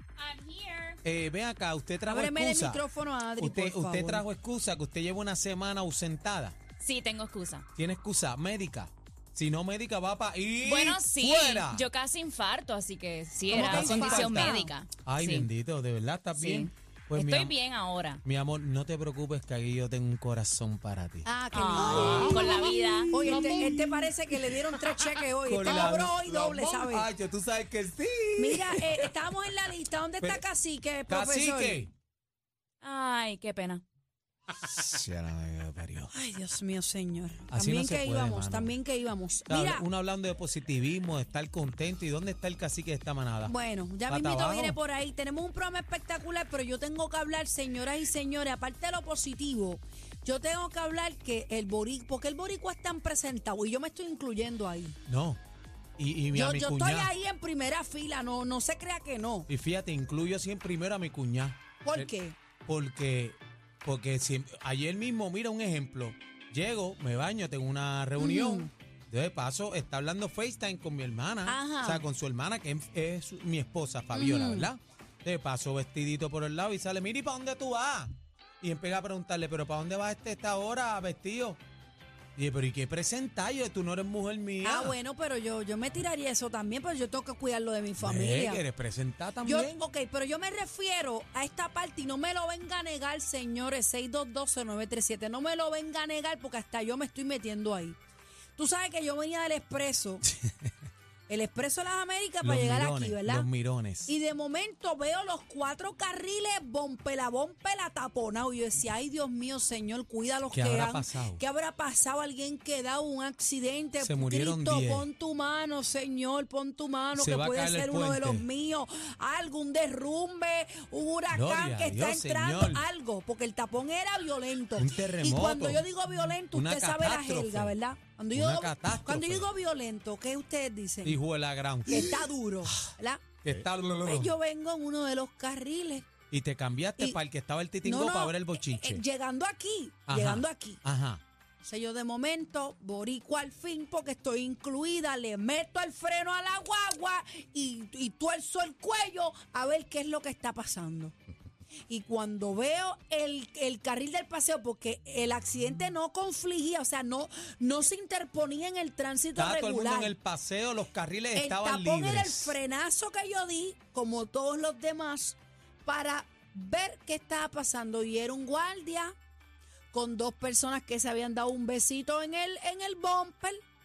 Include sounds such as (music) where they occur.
Eh, ven acá, usted trajo Ábreme el excusa. micrófono a Adri, usted, por usted favor. trajo excusa que usted lleva una semana ausentada. Sí, tengo excusa. Tiene excusa médica. Si no médica va para ir Bueno, sí, fuera. yo casi infarto, así que sí, ¿Cómo era que condición infarta? médica. Ay, Sí, bendito, de verdad estás sí. bien. Pues, mi Estoy am- bien ahora. Mi amor, no te preocupes que aquí yo tengo un corazón para ti. Ah, qué lindo. Ah, con la vida. Oye, este, este parece que le dieron tres cheques hoy. Con Este la- cobró hoy la doble, bomba. ¿sabes? Ay, yo, tú sabes que sí. Mira, eh, estábamos en la lista. ¿Dónde está Pero- Cacique, profesor? Cacique. Ay, qué pena. Sí, a la madre que me parió. Ay, Dios mío, señor. Así también no se que puede, íbamos, mano. también que íbamos. Claro, Mira, Uno hablando de positivismo, de estar contento. ¿Y dónde está el cacique de esta manada? bueno, ya Pata mismito abajo. viene por ahí. Tenemos un programa espectacular, pero yo tengo que hablar, señoras y señores, aparte de lo positivo, yo tengo que hablar que el boricua, porque el boricua es tan presentado y yo me estoy incluyendo ahí. No. Y, y mi- a Yo, mi yo estoy cuñada. ahí en primera fila, no, no se crea que no. Y fíjate, incluyo siempre primero a mi cuñada. ¿Por Eh, qué? Porque, porque siempre- ayer mismo, mira un ejemplo. Llego, me baño, tengo una reunión. De paso, está hablando FaceTime con mi hermana. Ajá. O sea, con su hermana, que es, es su- mi esposa, Fabiola, ¿verdad? De paso, vestidito por el lado y sale, mira, ¿y para dónde tú vas? Y empieza a preguntarle, ¿pero para dónde vas este, esta hora vestido? Y yo, pero ¿y qué presentallo? Tú no eres mujer mía. Ah, bueno, pero yo, yo me tiraría eso también, pero yo tengo que cuidarlo de mi Eh, familia. que eres presentada Yo, también. ok, pero yo me refiero a esta parte y no me lo venga a negar, señores, 6220937. No me lo venga (laughs) a negar porque hasta yo me estoy metiendo ahí. Tú sabes que yo venía del expreso el Expreso de las Américas Los para llegar mirones, aquí, ¿verdad? Los mirones. Y de momento veo los cuatro carriles, bompela, bompela, taponado. Y yo decía, ay Dios mío, señor, cuida a los ¿Qué que habrá han- pasado? ¿Qué habrá pasado? Alguien que da un accidente. Se murieron Cristo, 10. pon tu mano, señor, pon tu mano, Se que va a puede caer el ser uno de los puente. míos. Algo, un derrumbe, un huracán Gloria que a está Dios, entrando, señor. algo, porque el tapón era violento. Un Y terremoto. cuando yo digo violento, Una usted sabe la catástrofe. jerga, ¿verdad? Cuando yo, Una digo- catástrofe. cuando yo digo violento, ¿qué ustedes dicen? Hijo de la gran. Que está duro, "Ah". ¿verdad? que está- Pues yo vengo en uno de los carriles. Y te cambiaste Y- para el que estaba el titingo No, no, para ver el eh, bochinche. eh, llegando aquí, Ajá. llegando aquí. Ajá. O sea, yo de momento, boricua al fin, porque estoy incluida, le meto el freno a la guagua y, y tuerzo el cuello a ver qué es lo que está pasando. Y cuando veo el, el carril del paseo, porque el accidente no confligía, o sea, no, no se interponía en el tránsito Estaba todo el mundo regular. en el paseo, los carriles El estaban tapón era el libres. frenazo que yo di, como todos los demás, para ver qué estaba pasando. Y era un guardia con dos personas que se habían dado un besito en el, en el bumper.